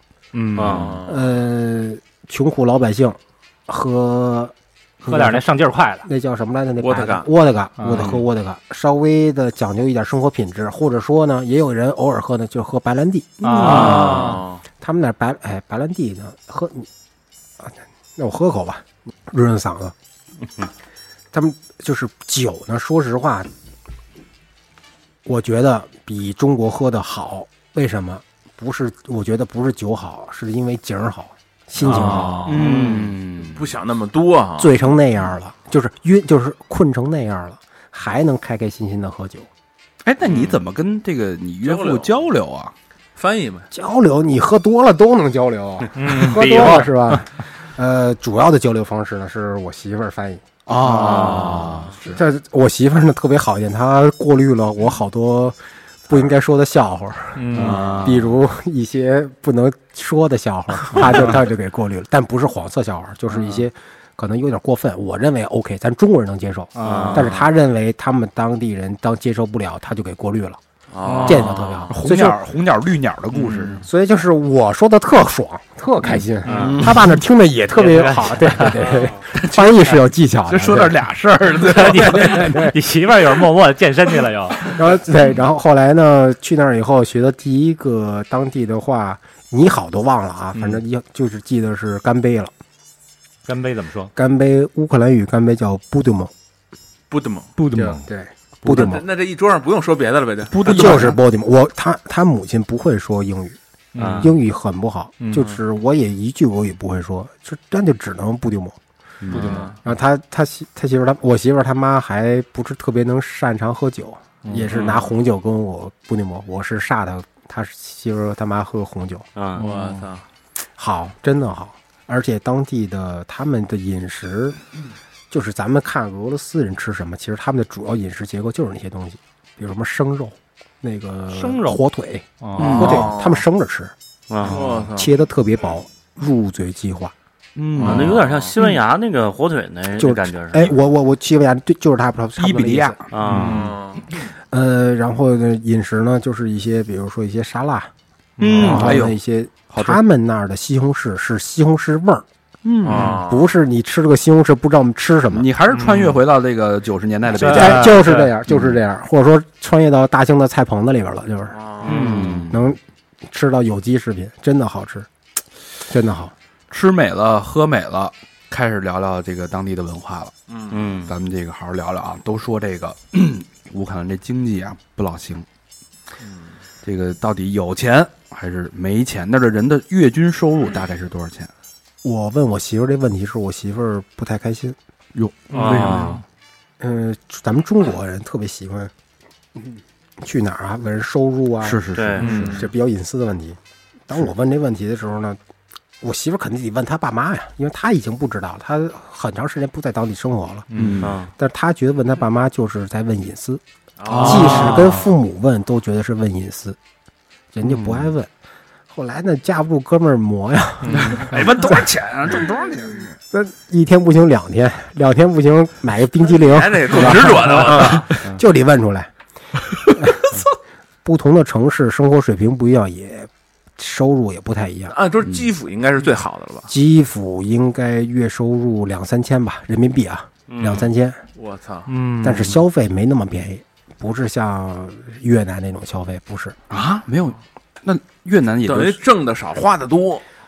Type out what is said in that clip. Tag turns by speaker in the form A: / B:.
A: 嗯
B: 啊，
C: 嗯
D: 呃，穷苦老百姓喝
C: 喝点那上劲儿快的，
D: 那叫什么来着？那
E: 沃特嘎
D: 沃特嘎，
C: 嗯
D: 沃特喝沃特嘎，稍微的讲究一点生活品质，或者说呢，也有人偶尔喝呢，就喝白兰地。
C: 啊，
E: 啊，
D: 他们那白哎白兰地呢，喝你啊，那那我喝口吧，润 润嗓子。啊他们就是酒呢，说实话，我觉得比中国喝的好。为什么？不是，我觉得不是酒好，是因为景儿好，心情
A: 哦
D: 好，
E: 嗯，不想那么多啊，
D: 醉成那样了，就是晕，就是困成那样了，还能开开心心的喝酒。
A: 哎，那
E: 嗯
A: 你怎么跟这个你岳父交流啊？
E: 翻译嘛，
D: 交流，你喝多了都能交流，啊喝
C: 嗯比
D: 多
C: 划
D: 了是吧？呃，主要的交流方式呢是我媳妇儿翻译。
A: 啊，
D: 这我媳妇儿呢特别好一点，她过滤了我好多不应该说的笑话，啊
A: 啊
C: 嗯
D: 比如一些不能说的笑话， 她就她就给过滤了，但不是黄色笑话，就是一
A: 啊
D: 些可能有点过分，我认为 OK，咱中国人能接受，
C: 啊
D: 但是她认为他们当地人当接受不了，她就给过滤了，
E: 啊，
D: 这个特别好。
A: 红
D: 所以就
A: 鸟红鸟绿鸟的故事，
D: 所以就是我说的特爽，特 开心，
C: 嗯
D: 他爸那听着也特别好，对对对，对翻译是有技巧的，
A: 这说点俩事 儿，对
C: 你 你媳妇儿有人默默地健身去了又，
D: 然后对，然后后来呢，去那儿以后学的第一个当地的话，你好都忘了啊，反正一就是记得是干杯了，
C: 干杯怎么说？
D: 干杯乌克兰语干杯叫布杜蒙，
E: 不怎么，
A: 不对
D: 对，布杜
E: 那
D: 蒙
E: 那这一桌上不用说别的了呗，就
A: 不对，
D: 就是布杜蒙，我他他母亲不会说英语，
B: 啊
C: 嗯
D: 英语很不好，就是我也一句国语不会说，就那就只能布杜蒙。
A: 嗯
C: 不怎么，
D: 然后他他媳他媳妇儿他我媳妇儿他妈还不是特别能擅长喝酒，
A: 嗯
D: 也是拿红酒跟我布丁摩，我是煞他，他媳妇儿他妈喝红酒，
A: 嗯
B: 啊，
E: 我操，
D: 好，真的好，而且当地的他们的饮食就是咱们看俄罗斯人吃什么，其实他们的主要饮食结构就是那些东西，比如什么生肉，那个
C: 生肉
D: 火腿，
C: 哦
D: 火腿他们生着吃，
B: 啊，
E: 我操，
D: 切的特别薄，入嘴即化。
A: 嗯
B: 啊那有点像西班牙那个火腿那
D: 就是
B: 那感觉是
D: 哎，我我我西班牙对，就是他差不多
A: 伊比利亚
D: 差不多那意思
B: 啊，
E: 嗯，
D: 呃，然后呢，饮食呢，就是一些，比如说一些沙拉，
C: 嗯
D: 然后
E: 哎呦
D: 呢一些
E: 好吃
D: 他们那儿的西红柿是西红柿味儿，
E: 啊，
D: 不是你吃了个西红柿不知道我们吃什么。
A: 嗯你还是穿越回到这个九十年代的北
C: 对
A: 京，
D: 哎，嗯就是
C: 对
D: 这样，就是这样，或者说穿越到大兴的菜棚子里边了，就是
C: 嗯，
D: 能吃到有机食品，真的好吃，真的好。
A: 吃美了，喝美了，开始聊聊这个当地的文化了。
B: 嗯
A: 咱们这个好好聊聊啊，都说这个乌克兰这经济啊不老行，这个到底有钱还是没钱？那这人的月均收入大概是多少钱？
D: 我问我媳妇儿这问题时，我媳妇儿不太开心。
A: 哟，
B: 啊
A: 为什么呀？
D: 嗯、咱们中国人特别喜欢嗯去哪儿啊，问人收入啊，
A: 是是
B: 对
A: 是，
E: 嗯
D: 这比较隐私的问题。当我问这问题的时候呢，我媳妇儿肯定得问她爸妈呀，因为她已经不知道了，她很长时间不在当地生活了。
A: 嗯，
B: 啊，
D: 但是她觉得问她爸妈就是在问隐私，
C: 啊
E: 哦
D: 即使跟父母问，都觉得是问隐私，人家不爱问。后来呢，架不住哥们儿磨呀，
A: 哎，问多少钱啊？挣多少钱？
D: 那一天不行两天，两天不行买个冰激凌，
E: 还得够执着的，
D: 嗯
E: 我操
D: 就得问出来。不同的城市生活水平不一样，也收入也不太一样。
E: 按说基辅应该啊是最好的了吧？
D: 基辅应该月收入两三千吧，人民币啊，
E: 嗯
D: 两三千，
E: 我操，
C: 嗯，
D: 但是消费没那么便宜，不是像越南那种消费，不是。
A: 啊，没有，那越南也都
E: 等于挣的少，花的多，